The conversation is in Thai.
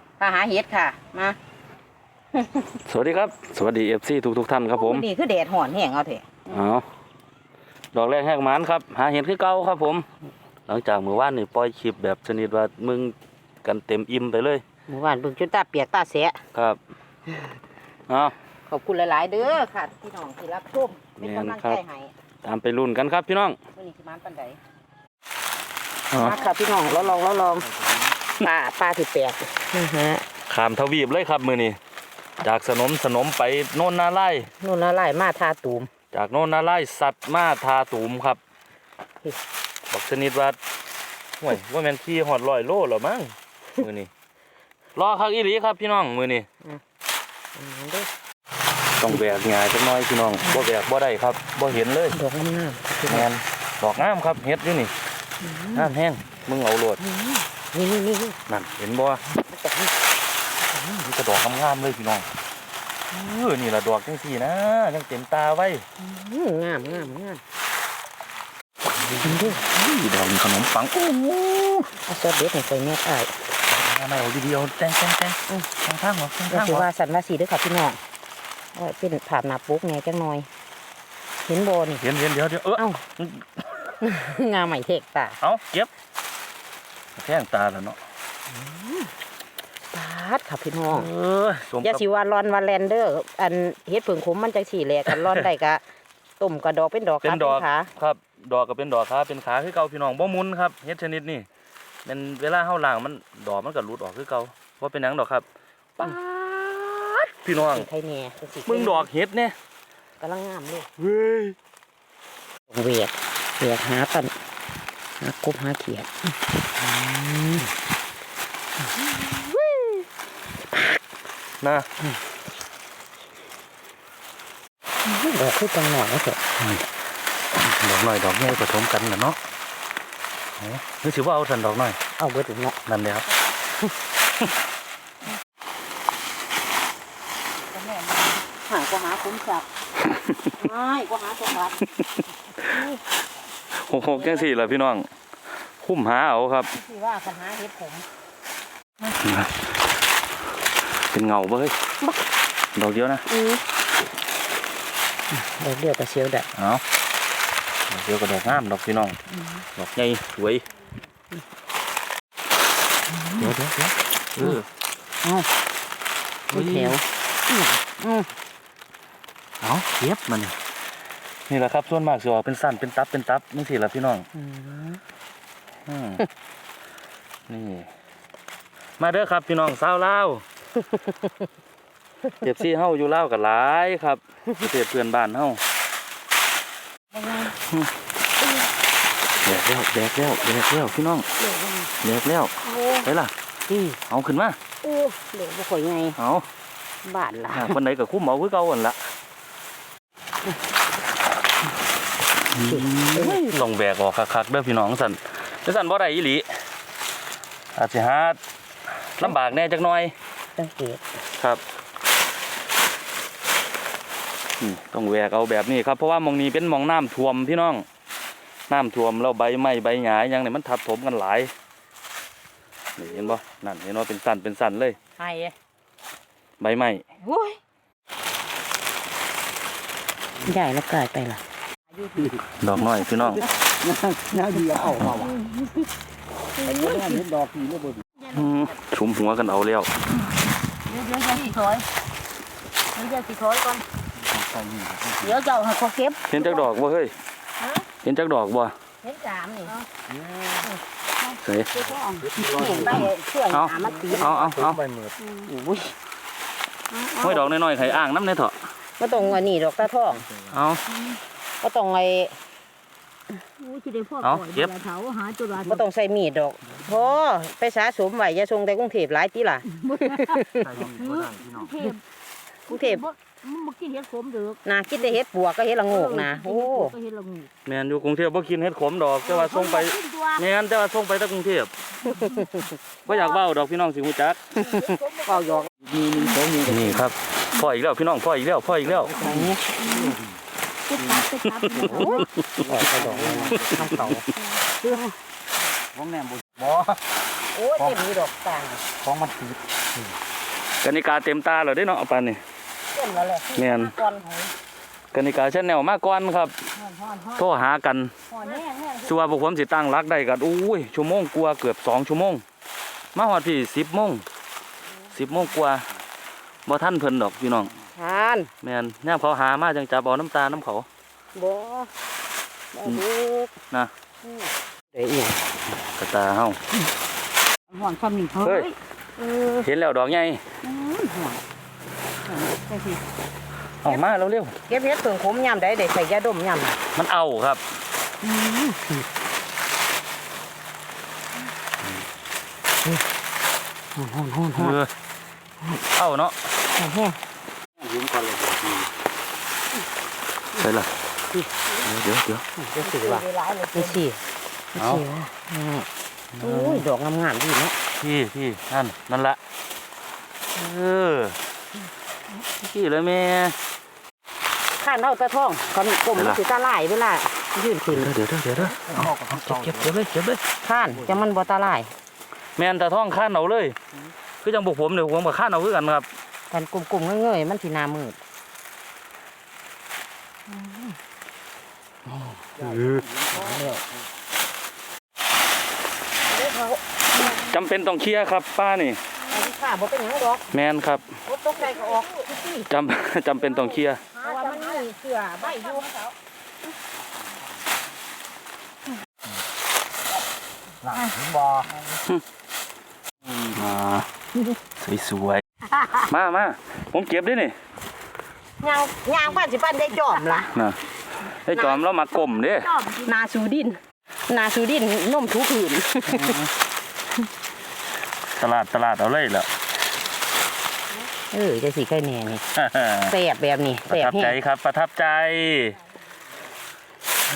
ผ้าหาเฮ็ดค่ะ มาสวัสดีครับ สวัสดีเอฟซีทุกทุกๆท่านครับผมนี่คือแดดห่อนแห้งเอาเถอะอ๋อดอกแรกแหกหมันครับ หาเห็ดคือเก่าครับผม หลังจากเมื่อวานนี่ปล่อยคลิปแบบชนิดว่ามึงกันเต็มอิ่มไปเลยเมื่อวานเบิ่งจนตาเปียกตาแสะครับเอ๋อขอบคุณหลาย ๆ เด้อค่ะพี่น้องที่รับชมเป็นกำลังแม่นครัใจบให้ตามไปรุ่นกันครับพี่น้องวันนี้สิมานปันใด อ๋อ มาค่ะพี่น้องเราลองเราลองปลาปลาที่แปลกนะฮะขามทวีปเลยครับมือนี้จากสนมสนมไปโน่นนาไล่นู่นละลายมาทาตูม จากโน่นนาไล่สัตว์มาทาตูมครับเฮ้ย บอกชนิดว่าห่วยว่าแมนขี่หอดลอยโลหรอมั้งมือนี้รอคักอีหลีครับพี่น้องมือนี้อืมเด้อต้องแบกงายจักหน้อยพี่น้องบ่แบกบ่ได้ครับบ่เห็นเลยดอกงามๆพี่แมน้องนดอกงามครับเฮ็ดอยู่นี่ งามแห้งมึงเอาโลดนี่นี่นี่นี่นั่นเห็นบ่มันจะนี่นี่ก็ดอกงามๆเลยพี่น้องเออนี่ล่ะดอกจังซี่นะยังเต็มตาไว้อืมงามงามงามเด้ออุ้ยดอกนี่ขนมปังโอ้โหเอาซอสเด็ดให้ใส่แม่อ้ายมาเอาดีๆเอาแตงแตงแตงอืมทางข้างหัวทางแล้วข้างสิหัวว่าสันว่าสีเด้วยค่ะพี่น้องเอาไว้เป็นภาพหน้าปุ๊กแหน่จังหน่อย เห็นโบนี่เห็นเห็นเดี๋ยวเดี๋ยวเออเอ้า งามใหม่เทกตาเอาเก็บแท่งตาแล้วเนาะปาดค่ะพี่น้องเออสมอย่ากับสิว่าร้อนว่าแลนเดอร์ อันเฮ็ดผึ่งขมมันจังสีแหลกกันร้อนได้กะตุ่มกระดอกเป็นดอกเป็นขาดอกขาครับ ดอกก็เป็นดอกขาเป็นขาคือเก่าพี่น้องบ่มุนครับเฮ็ดชนิดนี้เป็นเวลาเฮาล้างมันดอกมันก็หลุดออกคือเก่าบ่เป็นหยังดอกครับป๊าดพี่น้องเป็นไทยแหน่จังสิมึงดอกเฮ็ดเนี่ยกำลังงามเลยเว้ยเวียด เวียดหาตันหากบหาเขียดอืมนะดอกคือจังหน่อยนะเถอะดอกน้อยดอกใหญ่ผสมกันน่ะเนาะโอ้นึกสิว่าเอาทันดอกน้อย เอาเบิดถึงเนาะนั่นเลยครับหาก็หาคุ้มสักไม่ก็หาสมบัติ หกหกจังสี่ล่ะพี่น้องคุ้มหาเอาครับที่ว่าคันหาเฮ็ดผมเป็นเงาเบ้ยดอกเดียวนะอือดอกเดียวก็เสียวได้เอาดอกเดียวก็ดอกงามดอกพี่น้องดอกใหญ่สวยเดี๋ยวเดี๋ยวเดี๋ยวเออเป็นแถวอือเอาเก็บมันนี่ นี่แหละครับส่วนมากสิออกเป็นสั้นเป็นตับเป็นตับนี่สิล่ะพี่น้องอืออืมนี่ มาเด้อครับ พี่น้องสาวลาวเจ็บซี่เฮาอยู่ลาวกับหลายครับประเทศเพื่อนบ้านเฮาแดกแล้วแดกแล้วแดกแล้วพี่น้องแดกแล้วโอ้ไปล่ะอือเอาขึ้นมาโอ้เหลือบ่ค่อยไงเอาบ้านล่ะหาคนไหนก็คุ้มเอาคือเก่าหั่นละเฮ้ย ต้องแบกออกคักๆเด้อพี่น้องสั่นแต่สั่นบ่ได้อีหลีอาจสิหาลำบากแน่จักหน่อยสังเกตครับอืมต้องแหวกเอาแบบนี้ครับเพราะว่าหมองนี้เป็นหมองน้ำท่วมพี่น้องน้ำท่วมแล้วใบไม้ใบหญ้าอยังเนี่ยมันทับถมกันหลายนี่เห็นบ่นั่นเห็นว่าเป็นสันเป็นสันเลยให้ใบไม้โอ้ยใหญ่แล้วกลายไปล่ะ ดอกน้อยพี่น้องน่าดีเอามาว่ะไอ้คนนั้นเห็นดอกผีเลยบ่ดีอืมชุมหัวกันเอาแล้วเดี๋ยวเดี๋ยวจะสิถอยเดี๋ยวจะสิถอยก่อนใส่นี่เดี๋ยวเจ้าให้เขาเก็บเห็นจักดอกบ่เฮ้ยฮะเห็นจักดอกบ่เห็นสามนี่เฮ้ยเห็นไปช่วยเอาหามาตีเอาเอาเอาใบเหมือดอุ้ยห้อยดอกน้อยๆไข่อ่างน้ำในเถอะก็ต้องอันนี้ดอกตาทองเอา ก็ต้องไอ้อู้สิได้พ่อเอาปล่อยเก็บวลาเถาหาจุฬาก็ต้องใส่มีดดอกพอไปสะสมไว้อย่าส่งแต่กรุงเทพหลายตีล่ะ ใส่นี่บ่ได้พี่น้อง เทพกรุงเทพ บ่มันบ่กินเห็ดขมเด้อนะคิดได้เฮ็ดปวกก็เฮ็ดละโงกนะโอ้ก็เห็ดละงูแม่นอยู่กรุงเทพบ่กินเฮ็ดขมดอกแต่ว่าส่งไปกินตัวแม่นแต่ว่าส่งไปแตะกรุงเทพบ่อยากเว้าดอกพี่น้องสิฮู้จักเป่าหยอกมีมีสองมีนี่ครับพ่ออีกแล้วพี่น้องพ่ออีกแล้วพ่ออีกแล้วอย่า งนี้ติดตาติดตาโอ้ยปล่อยไปดอกเลยนะทำเขาของแหนมบ่บ่โอ้ยเต็มมีดอกต่างของมันติดกนิกาเต็มตาเลยได้เนาะเอาปานนี่เต็มแล้วแหละแม่นก้อนหอยกนิกาชาแนลมาก่อนครับฮ้อนฮ้อนฮ้อนโทรหากันฮ้อนแห้งแห้งสัวาพวกผมสิตั้งรักได้กันอุ้ยชั่วโมงกว่าเกือบสองชั่วโมงมาฮอดพี่สิบโมงสิบโมงกว่าบ่ท่านเพิ่นดอกพี่น้อง ทานแม่นย่ามเขาหามาจังจับเอาน้ำตาน้ำเขาบ่บ่ลูกนะเดี๋ยวอีกกระตาเฮาห่อนความหนีเฮ้เฮ้ยยเออเห็นแล้วดอกใหญ่ห่อนใช่สิออกมาแล้วเร็วเก็บเห็ดเพิ่งขมยามใดได้ใส่ยาดมยามน่ะมันเอาครับฮ้อนฮ้อนฮ้อนฮ้อนเออเอาเนาะแห้งแห้ง ยืมก่อนเลยดีใช่ละเดี๋ยวเดี๋ยวเดี๋ยวสิว่านี่สินี่เอาสิว่าอืมโอ้ยดอกงามๆดีเนาะพี่พี่นั่นนั่นละเออพี่เลยแม่ข้านเอาตะท่องกันกลมมันล่ะสิตาลายเวลายืนขึ้นเดี๋ยวเดี๋ยวเดี๋ยวเดี๋ยวออกกับทั้งสองเก็บเก็บเลยเก็บเลยข้านจะมันบ่ตาลายแม่นตาท่องข้านเอาเลย คือจังบุกผมเดี๋ยวผมกับข้านเอาคือกันครับ กันกลุ่มๆเงยๆมันสิหน้ามืดจำเป็นต้องเคลียร์ครับป้านี่อันนี้ข้าบ่เป็นหยังดอกแมนครับบ่ตกใจก็ออกสิจำจำเป็นต้องเคลียร์เพราะว่ามันมีเสือใบอยู่หลังถึงบ่มาสวยๆ มามาผมเก็บด้วยนี่ยางยางบ้านสิบ้านได้จอมล่ะนะไอ้จอมเรามากลมเด้จอมนาสูดิน นาสูดินนมถูผืนตลาดตลาดเอาเลยแหละเออจะสิใกล้แน่นี่แสบแบบนี้ปแสระบทับแห้ใจงครับ ประทับใจ